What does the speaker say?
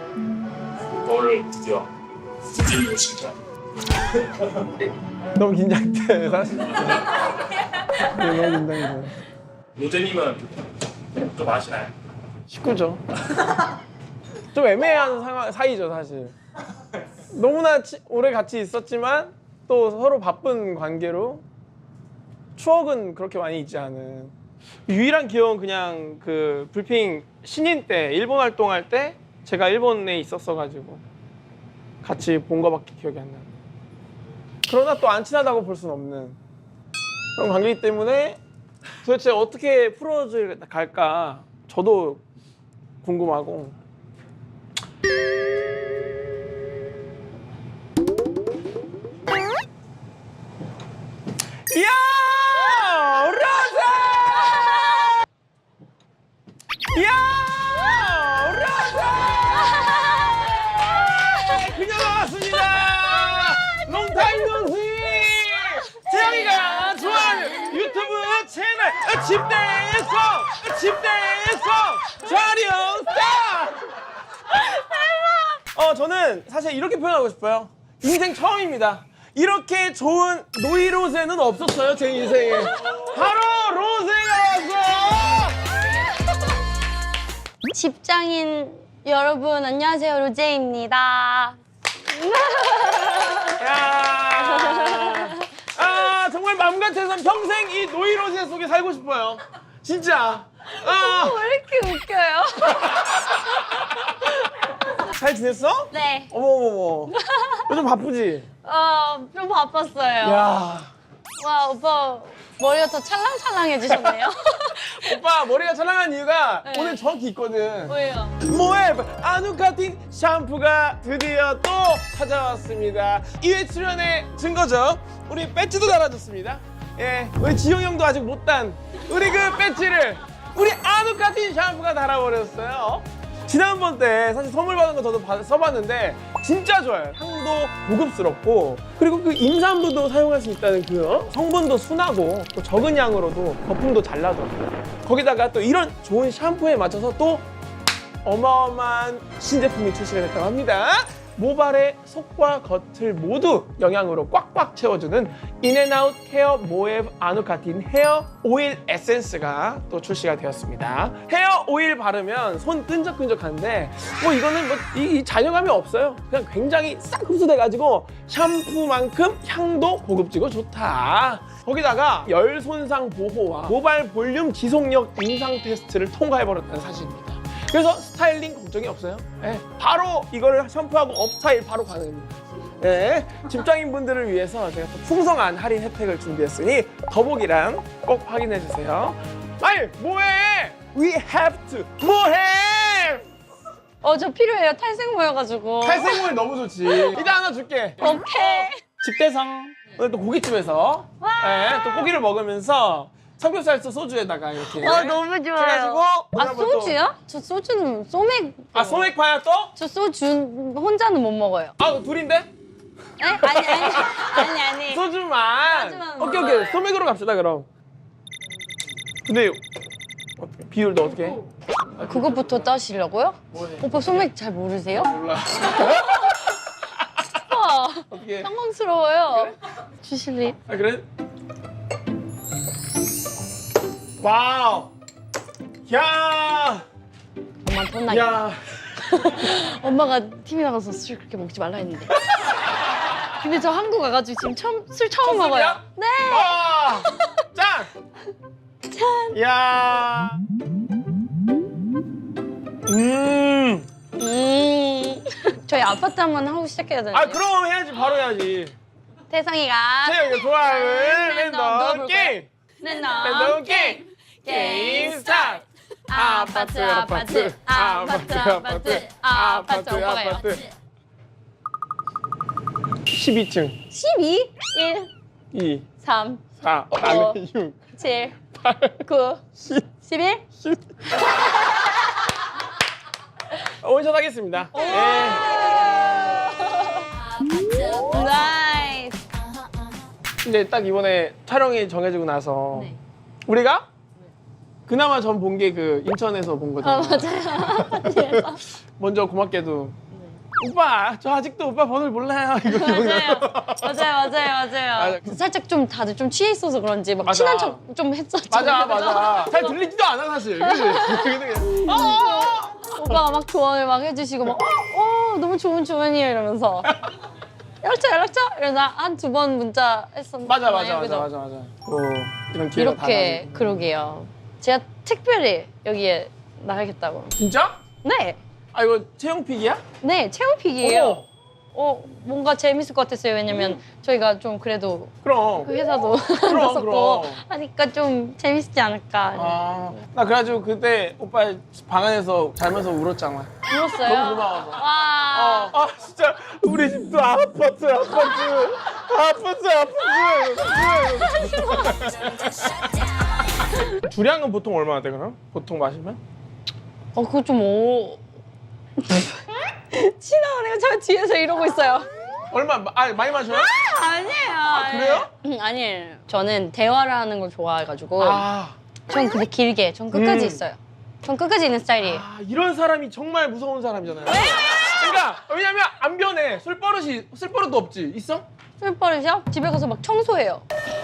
오늘 드디어 드디어 진짜 너무 긴장돼 사실. 네, 너무 긴장돼. 로제님은 좀 아시나요? 19죠. 좀 애매한 상황, 사이죠 사실. 너무나 치- 오래 같이 있었지만 또 서로 바쁜 관계로 추억은 그렇게 많이 있지 않은. 유일한 기억은 그냥 그 불핑 신인 때 일본 활동할 때 제가 일본에 있었어가지고 같이 본 거밖에 기억이 안 나요. 그러나 또 안 친하다고 볼 수는 없는 그런 관계이기 때문에 도대체 어떻게 풀어져 갈까 저도 궁금하고 야 채널 집대에서 집대에서 촬영 스타 어 저는 사실 이렇게 표현하고 싶어요. 인생 처음입니다. 이렇게 좋은 노이 로제는 없었어요 제 인생에. 바로 로제가 왔어 집장인 여러분 안녕하세요. 로제입니다. 야. 아 같아서 평생 이 노이로제 속에 살고 싶어요 진짜 아, 왜 이렇게 웃겨요? 잘 지냈어? 네. 어머머머 요즘 바쁘지? 어 좀 바빴어요. 야 와 오빠 머리가 더 찰랑찰랑해지셨네요. 오빠 머리가 찰랑한 이유가 네. 오늘 정확히 있거든 뭐예요? 모앱 아누카틴 샴푸가 드디어 또 찾아왔습니다 2회 출연의 증거죠 우리 배지도 달아줬습니다 예 우리 지용 형도 아직 못단 우리 그 배지를 우리 아누카틴 샴푸가 달아버렸어요 지난번 때 사실 선물 받은 거 저도 받- 써봤는데 진짜 좋아요 향도 고급스럽고 그리고 그 임산부도 사용할 수 있다는 그 어? 성분도 순하고 또 적은 양으로도 거품도 잘 나죠 거기다가 또 이런 좋은 샴푸에 맞춰서 또 어마어마한 신제품이 출시가 됐다고 합니다. 모발의 속과 겉을 모두 영양으로 꽉꽉 채워주는 인앤아웃 케어 모앱 아누카틴 헤어 오일 에센스가 또 출시가 되었습니다. 헤어 오일 바르면 손 끈적끈적한데 뭐 이거는 뭐 이 이 잔여감이 없어요. 그냥 굉장히 싹 흡수돼가지고 샴푸만큼 향도 고급지고 좋다. 거기다가 열 손상 보호와 모발 볼륨 지속력 임상 테스트를 통과해버렸다는 사실입니다. 그래서 스타일링 걱정이 없어요. 예, 바로 이거를 샴푸하고 업스타일 바로 가능합니다. 예, 집장인분들을 위해서 제가 또 풍성한 할인 혜택을 준비했으니 더보기란 꼭 확인해 주세요. 아니 뭐해? We have to 뭐해? 어 저 필요해요. 탈색 모여가지고. 탈색물 너무 좋지. 이따 하나 줄게. 오케이. 집대성 오늘 또 고깃집에서 예, 또 고기를 먹으면서 삼겹살도 소주에다가 이렇게 와 너무 좋아요. 그래가지고 아 오늘 한번 또- 소주요? 저 소주는 소맥. 아 소맥파야 또? 저 소주 혼자는 못 먹어요. 아 둘인데? 에? 아니 아니 아니 아니. 소주만. 소주만 오케이 먹어요. 오케이 소맥으로 갑시다 그럼. 근데 어떻게 비율도 어떻게? 해? 그것부터 따시려고요? 오빠 소맥 잘 모르세요? 몰라. 오빠 어떻게? 해? 당황스러워요. 주실래요? 아 그래? 와우. 야. 엄마 돈 나. 야. 엄마가 TV 나가서 술 그렇게 먹지 말라 했는데. 근데 저 한국 와가지고 지금 처음 술 처음 첫 먹어요. 술이야? 네. 와. 짠. 짠. 야. 음. 음. 저희 아파트 한번 하고 시작해야 되는데. 아 그럼 해야지 바로 해야지. 태성이가 제가 좋아하는 랜덤 랜덤? 게임. 랜덤 랜덤 게임. 게임 스타트. 아파트 아파트 아파트 아파트 아파트 아파트. 12층 12 1 2 3 4 어. 나는 6 7 8 9 10 11 10 원샷 하겠습니다. 예. 나이스 근데 딱 이번에 촬영이 정해지고 나서 네. 우리가 그나마 전 본 게 그 인천에서 본아 거잖아. 맞아요. 먼저 고맙게도 오빠 저 아직도 오빠 번호를 몰라요. 이거 맞아요. 맞아요, 맞아요, 맞아요. 맞아. 살짝 좀 다들 좀 취해 있어서 그런지 막 맞아. 친한 척 좀 했었죠. 맞아 맞아. 잘 들리지도 않아 사실. 그냥 어, 어, 어. 오빠가 막 조언을 막 해주시고 막 어, 어, 너무 좋은 조언이에요 이러면서 연락처 연락처 이러다 한두 번 문자 했었는데 맞아 맞아 맞아 맞아 맞아. 어, 이런 기회가 다 이렇게 나지. 그러게요. 제가 특별히 여기에 나가겠다고. 진짜? 네, 아 이거 채용 픽이야? 네 체험픽이에요. 어머. 어 뭔가 재밌을 것 같았어요. 왜냐면 저희가 좀 그래도 그럼. 그 회사도 그럼, 그럼. 하니까 좀 재밌지 않을까. 아, 나 그래가지고 그때 오빠 방 안에서 자면서 울었잖아. 울었어요. 너무 고마워서. 와. 아 진짜 우리 집도 아파트 아파트 아파트 아파트 주량은 보통 얼마나 돼 그럼? 보통 마시면? 어 그거 좀 오. 친아가 저 뒤에서 이러고 있어요. 얼마 마- 아 많이 마셔요? 아니에요. 아, 그래요? 음, 아니에요. 저는 대화를 하는 걸 좋아해가지고 아, 전 근데 길게, 전 끝까지 음. 있어요. 전 끝까지 있는 스타일이에요. 아 이런 사람이 정말 무서운 사람이잖아요. 그러니까 왜냐면 안 변해 술 버릇이 술 버릇도 없지 있어? 술 버릇이요? 집에 가서 막 청소해요.